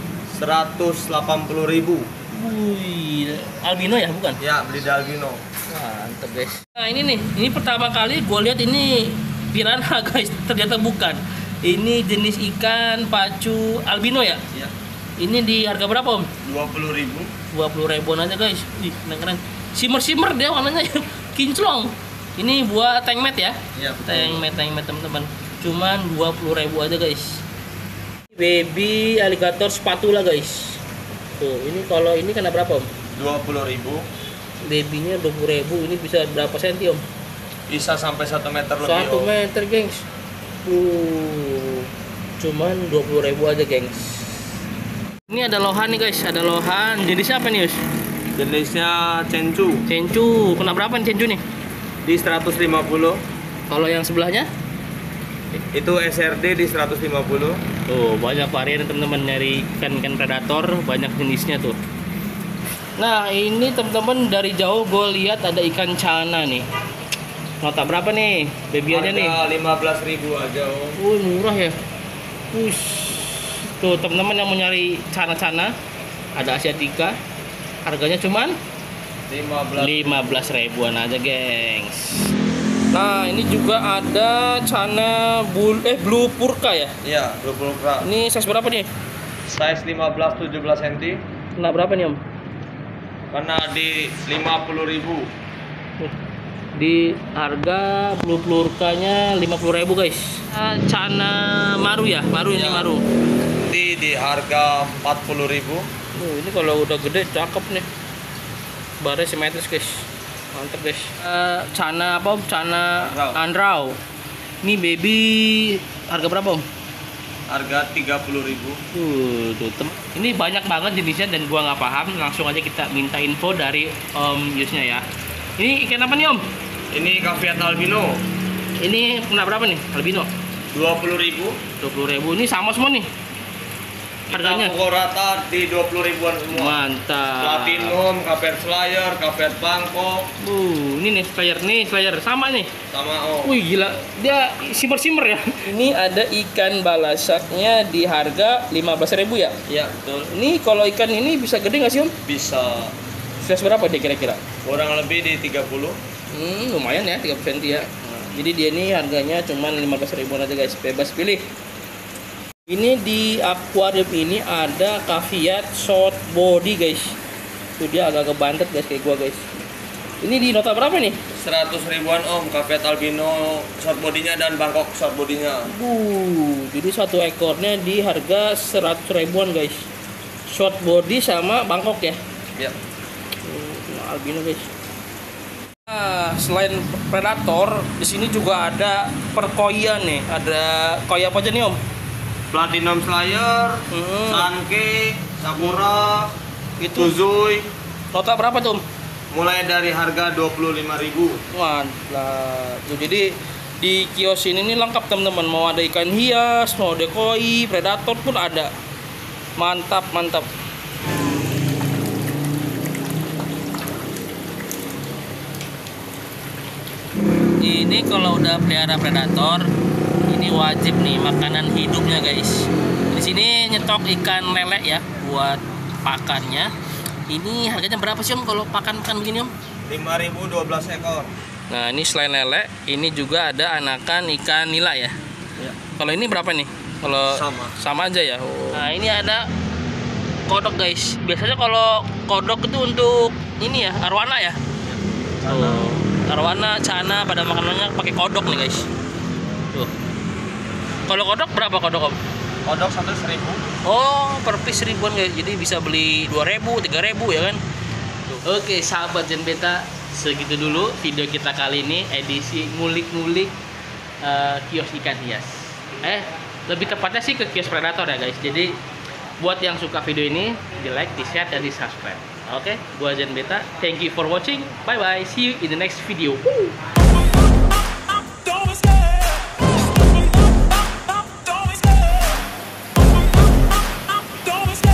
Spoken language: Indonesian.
180.000. Wih, albino ya bukan? Ya, beli di albino. mantep guys. Nah ini nih ini pertama kali gue lihat ini piranha guys. Ternyata bukan. Ini jenis ikan pacu albino ya? Ya, ini di harga berapa om? 20.000. 20 ribuan aja guys. Ih, keren keren shimmer shimmer dia warnanya kinclong. Ini buat tank mat ya? Ya, tank mat tank mat teman-teman. Cuman 20 ribu aja guys. Baby alligator spatula guys. Tuh ini kalau ini kena berapa om? 20.000. babynya 20 ribu. Ini bisa berapa senti om? Bisa sampai 1 meter lebih. satu meter gengs. Uh cuman 20 ribu aja gengs ini ada lohan nih guys ada lohan jenisnya apa nih Yus? Jenisnya cencu Cencu, kena berapa nih cencu nih? di 150. Kalau yang sebelahnya? Itu SRD di 150. Tuh, banyak varian teman-teman nyari ikan-ikan predator, banyak jenisnya tuh. Nah, ini teman-teman dari jauh gue lihat ada ikan cana nih. Nota berapa nih? Babyannya nih. Harga 15.000 aja om. Wih, murah ya. Wush. Tuh, teman-teman yang mau nyari cana-cana, ada Asiatica. Harganya cuman 15 15 ribuan aja, gengs. Nah, ini juga ada cana bul eh blue purka ya. Iya, 20 gram. Ini size berapa nih? Size 15 17 cm. Nah, berapa nih, Om? Karena di 50.000. Di harga blue purkanya 50.000 guys. Ah, Cana maru ya, maru ini Ya. maru. Di di harga 40.000. Oh, ini kalau udah gede cakep nih. Barnya simetris guys. Mantep guys. Eh, cana apa? Om? Cana Andrau. Ini baby harga berapa om? Harga 30.000. Uh, tuh, tem- ini banyak banget jenisnya dan gua nggak paham. Langsung aja kita minta info dari Om Yusnya ya. Ini ikan apa nih Om? Ini Caviat albino Ini kena berapa nih? Albino. 20.000. 20 ribu. Ini sama semua nih. Harganya. Kita pukul rata di 20 ribuan semua. Mantap. Platinum, Caviat Slayer, Caviat Bangkok, Uh, ini nih slayer nih, slayer sama nih. sama oh. Wih gila, dia simmer-simmer ya. Ini ada ikan balasaknya di harga 15.000 ya. Iya, betul. Ini kalau ikan ini bisa gede nggak sih Om? Bisa Size berapa dia kira-kira? kurang lebih di 30. Hmm, lumayan ya, 30 cm ya. Jadi dia ini harganya cuman 15 ribuan aja guys, bebas pilih. Ini di akuarium ini ada caviat short body guys. Tuh dia agak kebantet guys kayak gua guys. Ini di nota berapa nih? 100 ribuan om, Caviat albino short bodinya dan Bangkok short bodinya. Uh, jadi satu ekornya di harga 100 ribuan guys. Short body sama Bangkok ya. Ya. Nah, albino guys. Nah, selain predator, di sini juga ada perkoian nih. Ada koi apa aja nih om? Platinum Slayer, Hmm. Sanke, Sakura, Itu Tuzui, nota berapa tuh mulai dari harga 25.000. Mantap. Tuh, jadi di kios ini nih lengkap teman-teman. Mau ada ikan hias, mau ada koi, predator pun ada. Mantap, mantap. Ini kalau udah pelihara predator, wajib nih makanan hidupnya guys. Di sini nyetok ikan lele ya buat pakannya. Ini harganya berapa sih om kalau pakan-pakan begini om? 5.000 12 ekor. Nah ini selain lele, ini juga ada anakan ikan nila ya. Ya. Kalau ini berapa nih? Kalau Sama. sama aja ya. Nah ini ada kodok guys. Biasanya kalau kodok itu untuk ini ya arwana ya. Tuh. Arwana, cana pada makanannya pakai kodok nih guys. Tuh. Kalau kodok berapa kodok om? Kodok satu seribu. Oh, per piece ribuan guys. Jadi bisa beli 2000, 3000 ya kan? Oke, sahabat Jen Beta, segitu dulu video kita kali ini edisi ngulik-ngulik eh, kios ikan hias. Eh, lebih tepatnya sih ke kios predator ya guys. Jadi buat yang suka video ini, di like, di share, dan di subscribe. Oke, gua Jen Beta. Thank you for watching. Bye bye. See you in the next video. Woo!